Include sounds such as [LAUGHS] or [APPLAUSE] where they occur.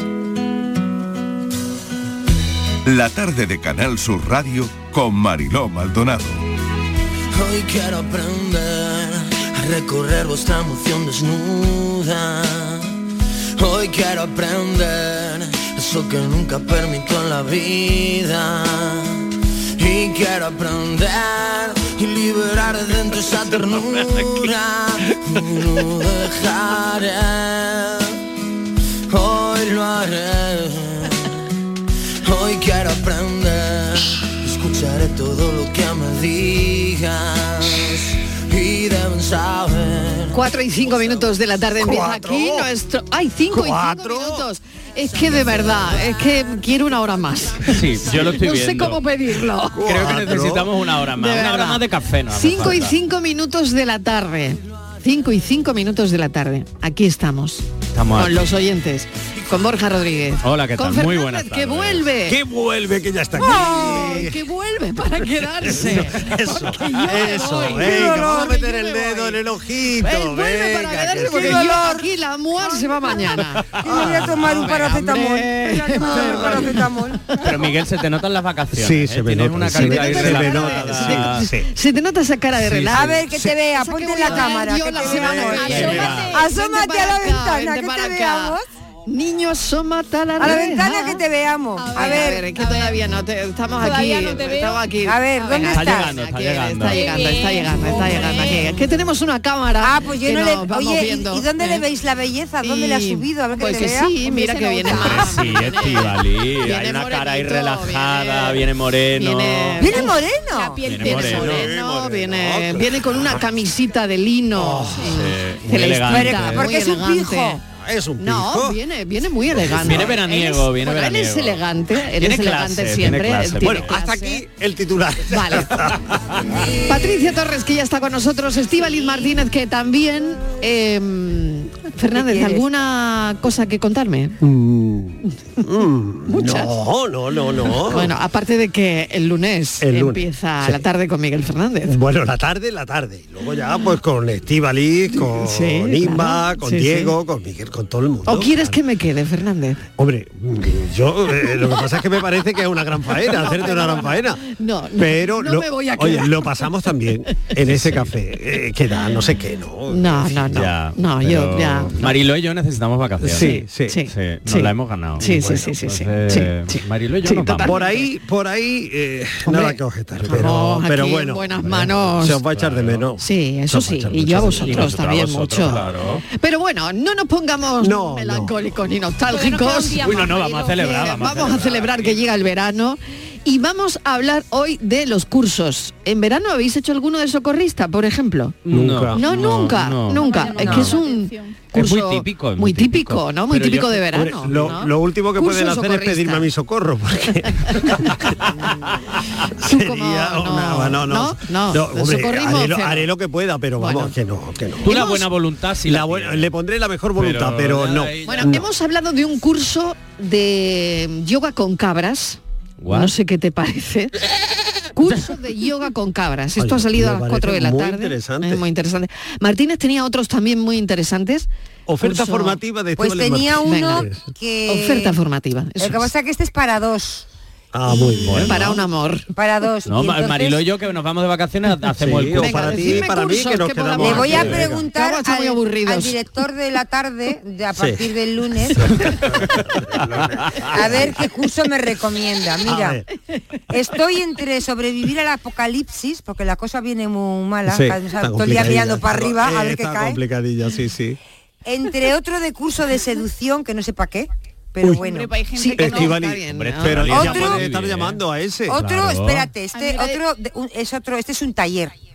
La tarde de Canal Sur Radio con Mariló Maldonado. Hoy quiero aprender a recorrer vuestra emoción desnuda. Hoy quiero aprender eso que nunca permito en la vida. Y quiero aprender y liberar de dentro esa ternura. No dejaré, hoy lo haré. Hoy quiero aprender, escucharé todo lo que me digas y deben saber. 4 y 5 minutos de la tarde empieza aquí nuestro... ¡Ay, 5 y 5 minutos! Es que de verdad, es que quiero una hora más. Sí, yo lo estoy no sé viendo. cómo pedirlo. Creo que necesitamos una hora más. De Una hora verdad. más de café, ¿no? hace 5 y falta. 5 minutos de la tarde. 5 y 5 minutos de la tarde. Aquí estamos. Estamos con aquí. los oyentes. Con Borja Rodríguez. Hola, ¿qué tal? Con Muy Fernández, buenas que tardes. vuelve. ¡Oh! Que vuelve, que ya está aquí. [LAUGHS] ¡Ay, que vuelve para quedarse. [LAUGHS] Eso, eso, eh, voy. venga, Yo vamos a me meter voy. el dedo en el Él ojito, vuelve venga, para que quedarse sí. porque yo aquí la muar se va mañana. Y me voy a tomar un Hombre, paracetamol. hombre. Voy a tomar un paracetamol. Pero Miguel, se te notan las vacaciones. Sí, ¿eh? se me Tienes nota, una se me carita ahí nota, se me relajada. nota, sí, sí. Se te nota esa cara de relajo. A ver, que te vea, ponte en la cámara. Yo que la te semana vea. que Asómate, viene. asómate Vente a la para acá, ventana, vente que para te acá. veamos. Niño, asómate a la, A la reja. ventana que te veamos. A ver, es que todavía no te, estamos Todavía aquí, no te veo. estamos aquí. A ver, ¿dónde Venga, Está estás? llegando, Ah, está aquí, llegando. Está llegando, está Muy bien, llegando, está hombre. llegando aquí. Es que tenemos una cámara. Ah, pues yo que no nos le... vamos Oye, ¿y- viendo, ¿y dónde ¿eh? le veis la belleza? ¿Dónde le ha Y- subido? A ver que pues le vea. sí, mira que Hubiese viene gustado. más. Ah, Sí, eh, Estivali. Hay una cara ahí morenito, relajada, viene moreno. viene- ¡Viene La moreno! piel Viene Viene moreno. moreno, viene, viene con una camisita de lino. sí, muy Que le elegante. estira, Pero muy porque es un elegante. pijo. ¿eh? Es un No, pijo. viene, viene muy elegante. Viene veraniego, Él es- viene bueno, Él es veraniego. elegante, él Tiene es elegante clase, siempre. tiene clase. él tiene Bueno, hasta clase. aquí el titular. Vale. [LAUGHS] Patricia Torres, que ya está con nosotros, Estíbaliz Martínez, que también... eh, Fernández, quieres? ¿alguna cosa que contarme? [LAUGHS] Muchas. Mm. No, no, no, no. Bueno, aparte de que el lunes, El lunes, empieza sí. la tarde con Miguel Fernández. Bueno, la tarde, la tarde. Y Luego ya pues con Estivaliz, con Sí, Isma, claro. con Sí, sí. Diego, con Miguel, con todo el mundo. ¿O quieres que Claro. me quede, Fernández? Hombre, mm, yo eh, lo que pasa es que me parece que es una gran faena, [LAUGHS] hacerte una gran faena. No, no, pero no lo, me voy a oye, quedar. lo pasamos también en ese café, eh, que da no sé qué, ¿no? No, no, no. Ya, no, yo pero ya. Marilo y yo necesitamos vacaciones. Sí, sí. Sí. Sí, nos Sí. la hemos ganado. Sí, sí, Bueno, sí, pues, sí, sí. eh, entonces, Sí, sí. Marilo y yo Sí, nos vamos. Por ahí, por ahí, eh, Hombre, nada que objetar. estamos Pero, aquí pero en bueno, buenas manos. se os va a echar de menos. Sí, eso Se sí, os va a echar y yo a mucho de vosotros menos. Y nosotros a también vosotros, mucho. claro. Pero bueno, no nos pongamos No, no. melancólicos ni Bueno, nostálgicos. queda un Uy, no, no, vamos a celebrar. Eh, Vamos, a celebrar que llega el verano y vamos a hablar hoy de los cursos. ¿En verano habéis hecho alguno de socorrista, por ejemplo? Nunca. No, nunca, no. nunca. No me ha es llamado que es la un atención. curso Es muy típico, es muy muy típico, típico. ¿no? Muy Pero yo- típico de Hombre, verano. lo, ¿no? lo último que Curso pueden hacer es socorrista. pedirme a mi socorro, porque [LAUGHS] [LAUGHS] Tú sería como- una... No, no, no, no, de hombre, socorrismo haré, lo, cero. haré lo que pueda, pero vamos, Bueno. que no, que no. Tú la buena voluntad sí La la buena- tienes. le pondré la mejor voluntad, pero, nada, no. ahí ya- Bueno, No. hemos hablado de un curso de yoga con cabras. What? No sé qué te [LAUGHS] parece. Curso de yoga con cabras. Esto Oye, ha salido a me las 4 de la parece muy tarde. interesante. Es muy interesante. Martínez tenía otros también muy interesantes. Oferta Curso- formativa de Pues Estíbaliz tenía Martínez. uno Venga. que... Oferta formativa. eso Lo que es. pasa es que este es para dos. Ah, muy bueno. Para un amor. Para dos. No, Y Ma- entonces Marilo y yo que nos vamos de vacaciones hacemos Sí, el o curso. Venga, para ti, decidme para mí, cursos que nos que quedamos. podamos Le voy a aquí, venga. preguntar Estamos muy al, aburridos. al director de la tarde, de a Sí. partir del lunes, a ver qué curso me recomienda. A Mira, ver. estoy entre sobrevivir al apocalipsis, porque la cosa viene muy mala, Sí, o sea, está todo el día complicadilla. mirando para arriba a ver qué Está cae. complicadilla, sí, sí. Entre otro de curso de seducción, que no sé para qué, pero bueno. Pero hay gente Sí, que no. Estivali- Estivali- bien, Hombre, ¿no? pero Otro- ya puede estar Bien. ¿eh? llamando a ese. Otro, Claro. espérate, Ah, este mira, otro de- un- es otro, este es un taller.